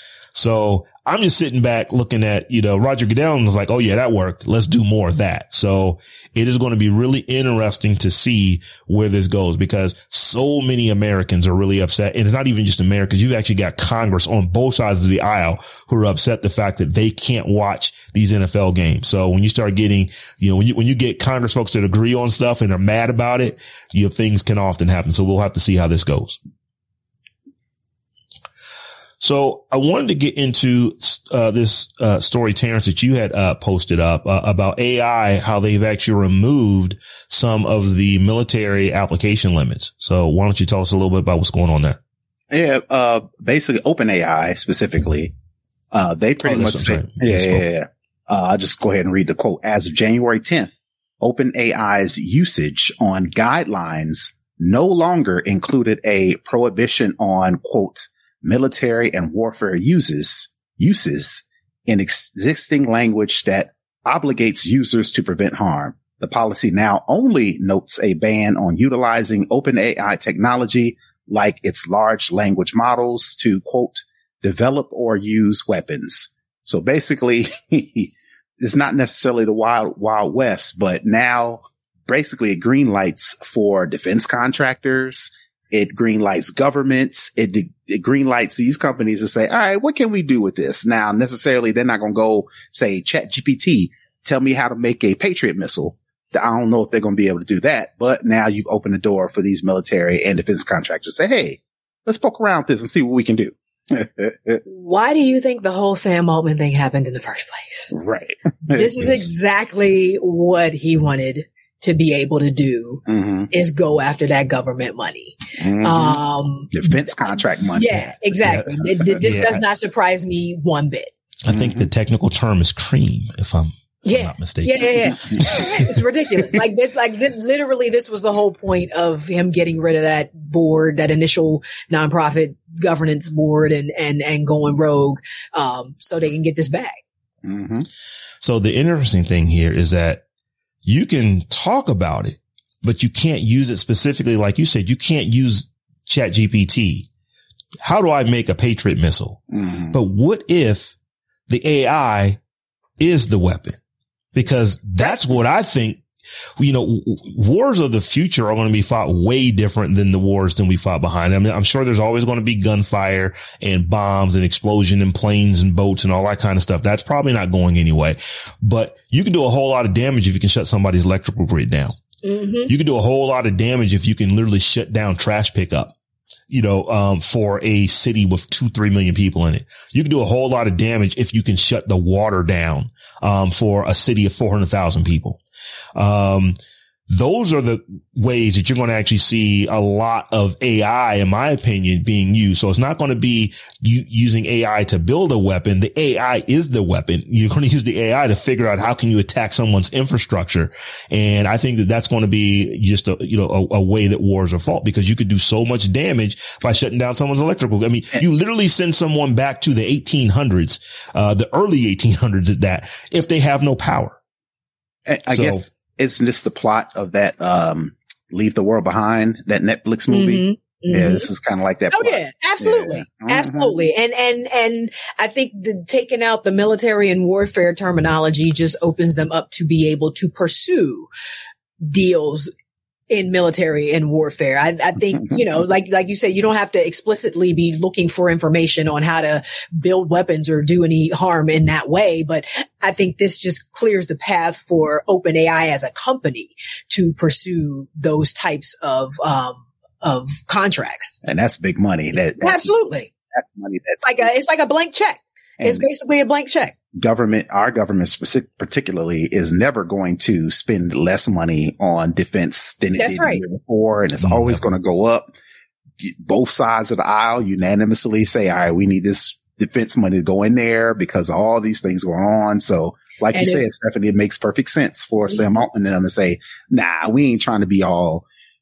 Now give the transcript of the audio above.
So I'm just sitting back looking at, you know, Roger Goodell and was like, Oh yeah, that worked. Let's do more of that. So it is going to be really interesting to see where this goes because so many Americans are really upset. And it's not even just Americans. You've actually got Congress on both sides of the aisle who are upset the fact that they can't watch these NFL games. So when you start getting, you know, when you, when you get Congress folks that agree on stuff and are mad about it, you know, things can often happen. So we'll have to see how this goes. So I wanted to get into uh, this uh, story, Terrence, that you had uh, posted up uh, about AI, how they've actually removed some of the military application limits. So why don't you tell us a little bit about what's going on there? Yeah, uh, basically OpenAI specifically, uh, they pretty Oh, much that's say, what I'm yeah, yeah, yeah. Uh, I'll just go ahead and read the quote. As of January 10th, OpenAI's usage on guidelines no longer included a prohibition on quote, military and warfare uses, uses in existing language that obligates users to prevent harm. The policy now only notes a ban on utilizing OpenAI technology like its large language models to quote, develop or use weapons. So basically, it's not necessarily the wild, wild west, but now basically it green lights for defense contractors. It green lights governments. It, it green lights these companies to say, all right, what can we do with this? Now necessarily they're not going to go say chat GPT, tell me how to make a Patriot missile. I don't know if they're going to be able to do that, but now you've opened the door for these military and defense contractors to say, Hey, let's poke around this and see what we can do. Why do you think the whole Sam Altman thing happened in the first place? right. This is exactly what he wanted to be able to do hmm is go after that government money. Um, defense contract money. yeah, exactly. Th- th- This Yeah. does not surprise me one bit. I think the technical term is cream, if I'm, if I'm Yeah. not mistaken. Yeah, yeah, yeah. it's ridiculous. Like this, like thi- literally, this was the whole point of him getting rid of that board, that initial nonprofit governance board, and and and going rogue, um, so they can get this back. hmm So the interesting thing here is that you can talk about it, but you can't use it specifically. Like you said, you can't use chat GPT. How do I make a Patriot missile? hmm But what if the AI is the weapon? Because that's what I think you know, wars of the future are going to be fought way different than the wars than we fought behind. I mean, I'm sure there's always going to be gunfire and bombs and explosion and planes and boats and all that kind of stuff. That's probably not going anyway, but you can do a whole lot of damage if you can shut somebody's electrical grid down. Mm-hmm. You can do a whole lot of damage if you can literally shut down trash pickup you know, um, for a city with two, three million people in it. You can do a whole lot of damage if you can shut the water down, um, for a city of 400,000 people. Um, those are the ways that you're going to actually see a lot of AI, in my opinion, being used. So it's not going to be you using AI to build a weapon. The AI is the weapon. You're going to use the AI to figure out how can you attack someone's infrastructure. And I think that that's going to be just a, you know, a, a way that wars are fought because you could do so much damage by shutting down someone's electrical. I mean, you literally send someone back to the 1800s, uh, the early 1800s at that if they have no power. I so, guess it's just the plot of that um Leave the World Behind, that Netflix movie? Mm-hmm. Mm-hmm. Yeah, this is kind of like that. Oh plot. yeah, absolutely, yeah. Mm-hmm. absolutely. And and and I think the, taking out the military and warfare terminology just opens them up to be able to pursue deals in military and warfare. I, I think, you know, like, like you said, you don't have to explicitly be looking for information on how to build weapons or do any harm in that way. But I think this just clears the path for OpenAI as a company to pursue those types of, um, of contracts. And that's big money. That, that's, Absolutely. That's money. That's it's like a, it's like a blank check. It's basically a blank check government, our government specific, particularly is never going to spend less money on defense than That's it did right. before. And it's mm-hmm. always going to go up. Both sides of the aisle unanimously say, all right, we need this defense money to go in there because all these things going on. So like and you said, Stephanie, it makes perfect sense for mm-hmm. Sam Altman and them to say, nah, we ain't trying to be all